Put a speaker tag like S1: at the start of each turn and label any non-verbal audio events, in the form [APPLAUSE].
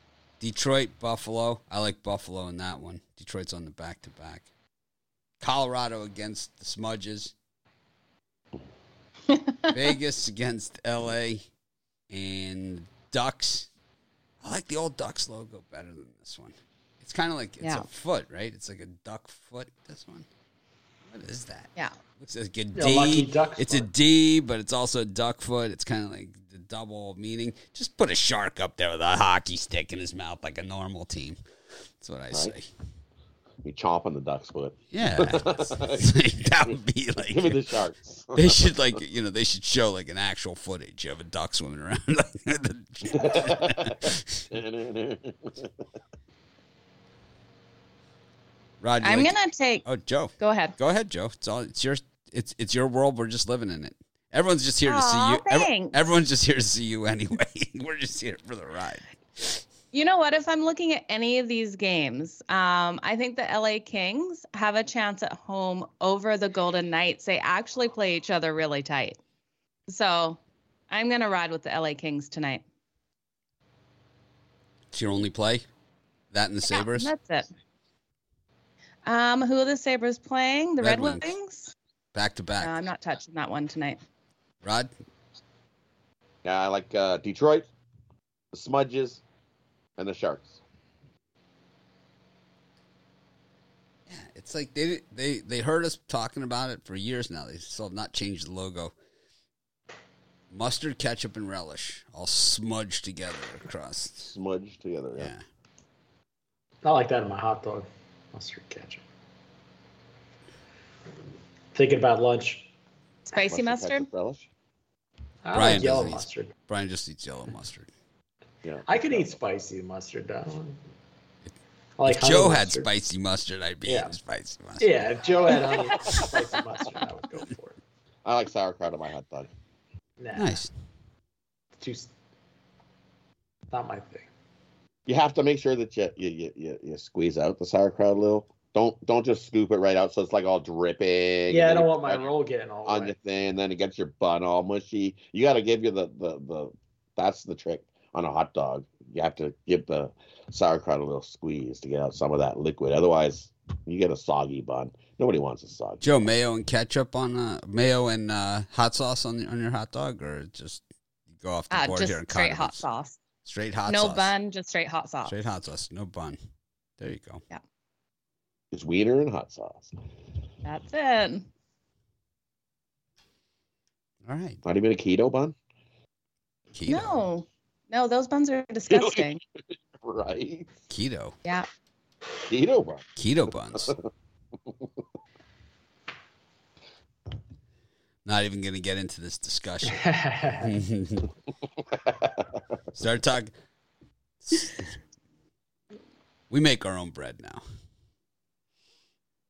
S1: Detroit, Buffalo. I like Buffalo in that one. Detroit's on the back to back. Colorado against the Smudges. [LAUGHS] Vegas against LA and Ducks. I like the old Ducks logo better than this one. It's kind of like it's yeah. a foot, right? It's like a duck foot. This one. What is that?
S2: Yeah.
S1: Looks like a D. It's foot. a D, but it's also a duck foot. It's kind of like the double meaning. Just put a shark up there with a hockey stick in his mouth like a normal team. That's what I right. say.
S3: Be chomping the duck's foot.
S1: Yeah, [LAUGHS] [LAUGHS] that would be like.
S3: Give me the sharks. [LAUGHS]
S1: they should like you know they should show like an actual footage of a duck swimming around. Rod,
S2: I'm like gonna take.
S1: Oh, Joe.
S2: Go ahead.
S1: Go ahead, Joe. It's all. It's your. it's it's your world. We're just living in it. Everyone's just here to see you. Every- everyone's just here to see you anyway. [LAUGHS] We're just here for the ride.
S2: You know what? If I'm looking at any of these games, um, I think the LA Kings have a chance at home over the Golden Knights. They actually play each other really tight. So I'm going to ride with the LA Kings tonight.
S1: It's your only play. That and the
S2: Yeah,
S1: Sabres.
S2: that's it. Um, who are the Sabres playing? The
S1: Red
S2: Red,
S1: Wings.
S2: Wings?
S1: back to back.
S2: No, I'm not touching that one tonight.
S1: Rod,
S3: Yeah, I like uh, Detroit, the Smudges, and the Sharks.
S1: yeah, it's like they they they heard us talking about it for years now. They still have not changed the logo. Mustard, ketchup, and relish all smudged together across.
S3: Smudged together. Yeah.
S1: Yeah.
S4: I like that in my hot dog. Mustard ketchup. Thinking about lunch.
S2: Spicy mustard?
S3: ketchup, relish.
S4: I
S1: Brian
S4: like yellow
S1: doesn't eat-
S4: mustard.
S1: Brian just eats yellow mustard.
S3: Yeah.
S4: I could eat spicy mustard. Though. I like
S1: if
S4: honey
S1: Joe had
S4: mustard.
S1: spicy mustard, I'd be
S4: Yeah.
S1: eating spicy mustard.
S4: Yeah, if Joe had honey spicy mustard, I would go for it.
S3: I like sauerkraut on my hot dog.
S4: Nah,
S1: Nice.
S4: Too, s- not my thing.
S3: You have to make sure that you you, you, you, you squeeze out the sauerkraut a little. Don't don't just scoop it right out so it's like all dripping.
S4: Yeah, I don't want my roll getting all
S3: on
S4: wet.
S3: your thing, and then it gets your bun all mushy. You got to give you the, the the that's the trick on a hot dog. You have to give the sauerkraut a little squeeze to get out some of that liquid. Otherwise, you get a soggy bun. Nobody wants a soggy.
S1: Joe, mayo and ketchup on uh, mayo and uh, hot sauce on on your hot dog, or just go off the
S2: Uh,
S1: board
S2: just
S1: here and
S2: straight hot sauce.
S1: Straight hot sauce.
S2: no
S1: sauce.
S2: bun, just straight hot sauce.
S1: Straight hot sauce, no bun. There you go.
S3: It's wiener and hot sauce.
S2: That's it.
S1: All right.
S3: Not even a keto bun,
S1: Keto.
S2: No, no, those buns are disgusting. [LAUGHS]
S3: right?
S1: Keto.
S2: yeah.
S3: Keto bun.
S1: Keto buns. [LAUGHS] Not even going to get into this discussion. [LAUGHS] [LAUGHS] Start talking. We make our own bread now.